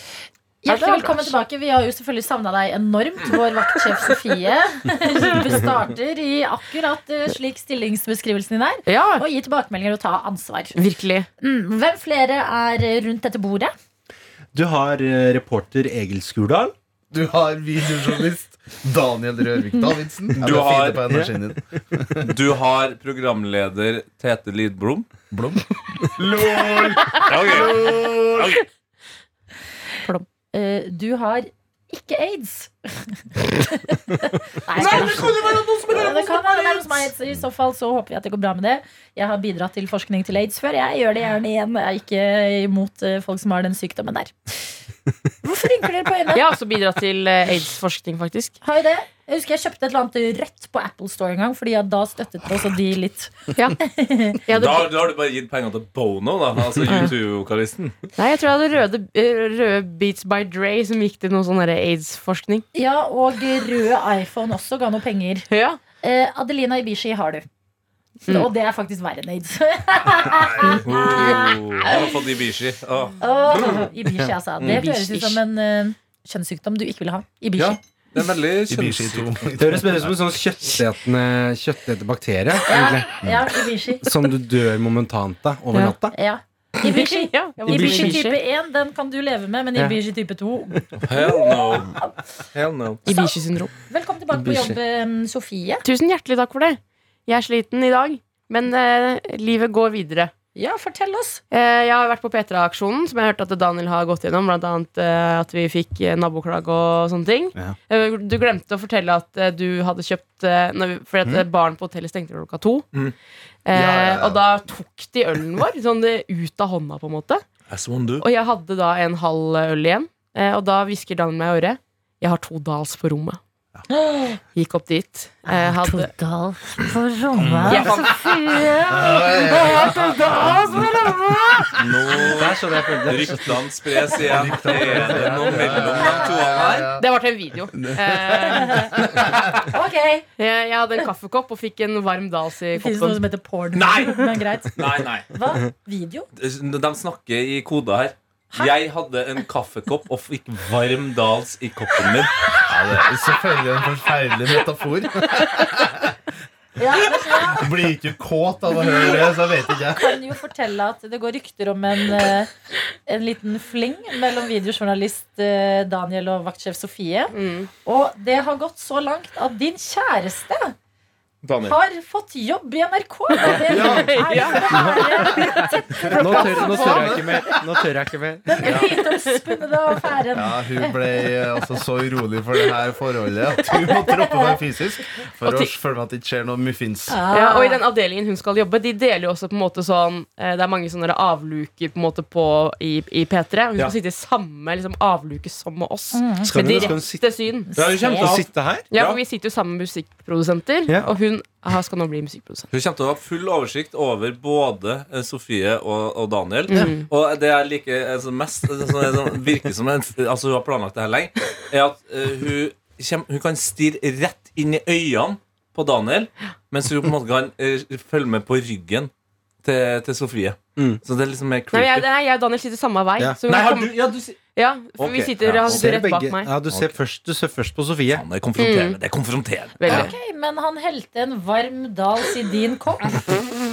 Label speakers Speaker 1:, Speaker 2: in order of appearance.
Speaker 1: Hjertelig velkommen tilbake. Vi har jo selvfølgelig savna deg enormt. Vår vaktsjef Sofie starter i akkurat eh, slik stillingsbeskrivelsen din er.
Speaker 2: Ja,
Speaker 1: Og gi tilbakemeldinger og ta ansvar.
Speaker 2: virkelig.
Speaker 1: Mm, Hvem flere er rundt dette bordet?
Speaker 3: Du har eh, reporter Egil Skurdal.
Speaker 4: Du har videojournalist Daniel Rørvik Davidsen. Jeg
Speaker 5: Du
Speaker 4: ble
Speaker 5: har-
Speaker 4: fint på energien din.
Speaker 5: Du har programleder Tete Lidblom.
Speaker 4: Blom.
Speaker 1: Eh, du har ikke aids. Nei,
Speaker 5: det kan jo være noen som
Speaker 1: det kan være det er hos
Speaker 5: AIDS.
Speaker 1: meg. I så fall så håper vi at det går bra med det. Jeg har bidratt til forskning til aids før. Jeg gjør det gjerne igjen. Jeg er ikke imot eh, folk som har den sykdommen der. Hvorfor rynker dere på øynene?
Speaker 2: Jeg har også bidratt til eh, aids-forskning, faktisk.
Speaker 1: Har jeg det? Jeg husker jeg kjøpte et eller annet rødt på Apple Store en gang, fordi jeg da støttet også de litt.
Speaker 2: Ja. Jeg, hadde,
Speaker 5: Da, da har du bare gitt penger til Bono, da. Altså YouTube-vokalisten.
Speaker 2: nei, jeg tror jeg hadde røde, eh, røde Beats by Dre som gikk til noe sånn der aids-forskning.
Speaker 1: Ja, og rød iPhone også ga noe penger.
Speaker 2: Ja.
Speaker 1: Eh, Adelina Ibishi har du.
Speaker 5: Mm.
Speaker 1: Og det er faktisk verre enn aids.
Speaker 5: Oh, han har fått Ibishi. Å,
Speaker 1: Åh, Ibishi, altså. Det
Speaker 2: Ibishi.
Speaker 1: høres ut som en eh, kjønnssykdom du ikke vil ha. Ibishi.
Speaker 5: Ja, det er veldig
Speaker 4: Ibishi
Speaker 5: kjønnssykt.
Speaker 4: 2.
Speaker 3: Det høres mer ut som en sånn kjøttetende, kjøttetende bakterie. egentlig.
Speaker 1: Ja, Ibishi.
Speaker 3: Som du dør momentant av over
Speaker 2: Ja.
Speaker 3: natta.
Speaker 1: Ja. Ibishi.
Speaker 2: Ja,
Speaker 1: Ibishi
Speaker 2: Ibishi.
Speaker 1: type 1 den kan du leve med, men
Speaker 3: Ja.
Speaker 1: Ibishi type 2
Speaker 5: Hell no. Hell no.
Speaker 2: Ibishi-syndrom.
Speaker 1: Velkommen tilbake på
Speaker 3: Ibishi.
Speaker 1: jobb, eh, Sofie.
Speaker 2: Tusen hjertelig takk for det. Jeg er sliten i dag, men eh, livet går videre.
Speaker 1: Ja, fortell oss.
Speaker 2: Eh, jeg har vært på P3-aksjonen, som jeg hørte at Daniel har gått gjennom. Blant annet eh, at vi fikk eh, naboklag og sånne ting.
Speaker 4: Ja.
Speaker 2: Eh, du glemte å fortelle at eh, du hadde kjøpt eh, når, vi- Fordi at eh, baren på hotellet stengte klokka to.
Speaker 5: Mm.
Speaker 2: Eh,
Speaker 4: Mm. Ja, ja, ja.
Speaker 2: Og da tok de ølen vår sånn eh, ut av hånda, på en måte.
Speaker 5: As one do.
Speaker 2: Og jeg hadde da en halv øl igjen. eh, Og da hvisker Daniel meg i øret. Jeg har to dals på rommet. Gikk opp dit. eh, Hadde
Speaker 1: Todal på rommet.
Speaker 2: Jeg fant-
Speaker 5: Nå
Speaker 3: Der så jeg følte det.
Speaker 5: ryktene spres igjen. Er det noe mellom de to her?
Speaker 2: Det var til en video. Eh,
Speaker 1: Ok.
Speaker 2: jeg, jeg hadde en kaffekopp og fikk en varm dals i
Speaker 1: Det finnes noe
Speaker 2: koppen.
Speaker 1: som heter porn.
Speaker 5: Nei!
Speaker 1: Men greit.
Speaker 5: Nei, nei.
Speaker 1: Hva? Video?
Speaker 5: De snakker i koder her. Jeg hadde en kaffekopp og fikk varm dals i koppen min.
Speaker 4: Ja, det er selvfølgelig en forferdelig metafor.
Speaker 1: Ja, men jeg
Speaker 4: Blir ikke du kåt av å høre det, så vet ikke jeg.
Speaker 1: kan jo fortelle at det går rykter om en, eh, en liten fling mellom videojournalist eh, Daniel og vaktsjef Sofie.
Speaker 2: Mm.
Speaker 1: Og det har gått så langt at din kjæreste
Speaker 5: Daniel.
Speaker 1: har fått jobb i NRK. Og det er svære
Speaker 3: Nå tør, nå tør jeg ikke mer. Nå tør jeg ikke mer.
Speaker 1: myteomspunnede affæren.
Speaker 4: Ja, Hun ble eh, altså så urolig for det her forholdet at hun måtte droppe meg fysisk for
Speaker 2: Og
Speaker 4: å
Speaker 2: til-
Speaker 4: føle at det ikke skjer noe muffins.
Speaker 1: Ah.
Speaker 2: Ja, og i den avdelingen hun skal jobbe, de deler jo også på en måte sånn eh, Det er mange sånne avluker på en måte på i, i P3. Hun skal
Speaker 5: Ja.
Speaker 2: sitte i samme liksom, avluke som med oss.
Speaker 3: Mm.
Speaker 5: Skal
Speaker 2: Med
Speaker 5: hun, skal hun sitte
Speaker 2: direkte syn.
Speaker 5: ja, Hun kommer til å
Speaker 1: Se.
Speaker 5: sitte her.
Speaker 2: Ja, for Vi sitter jo sammen med musikkprodusenter,
Speaker 5: Ja.
Speaker 2: og hun ah, skal nå bli musikkprodusent.
Speaker 5: Hun kommer til å ha full oversikt over både eh, Sofie og, og Daniel.
Speaker 2: Mm.
Speaker 5: Og det jeg liker altså, mest, det som det som virker som en, altså, hun har planlagt det her lenge, er at eh, hun, kjem- hun kan stirre rett inn i øynene på Daniel, mens hun på en måte kan eh, følge med på ryggen til, til Sofie.
Speaker 3: Mm.
Speaker 5: Så det er liksom mer
Speaker 2: Nei, jeg,
Speaker 5: creepy.
Speaker 2: nei, jeg og Daniel sitter samme vei.
Speaker 3: Ja.
Speaker 2: Så hun
Speaker 5: Nei, har du,
Speaker 2: kommer-
Speaker 5: ja, du sier
Speaker 2: ja, for vi
Speaker 5: Ok,
Speaker 2: sitter
Speaker 5: ja,
Speaker 2: han
Speaker 5: så
Speaker 2: sitter
Speaker 3: Ser
Speaker 2: rett bak
Speaker 3: begge-
Speaker 2: meg.
Speaker 3: Ja, du ser først, du ser først på Sofie.
Speaker 5: Faen, Det er konfronterende. Det er konfronterende.
Speaker 2: Veldig.
Speaker 1: Ok, men han helte en varm dals i din kopp.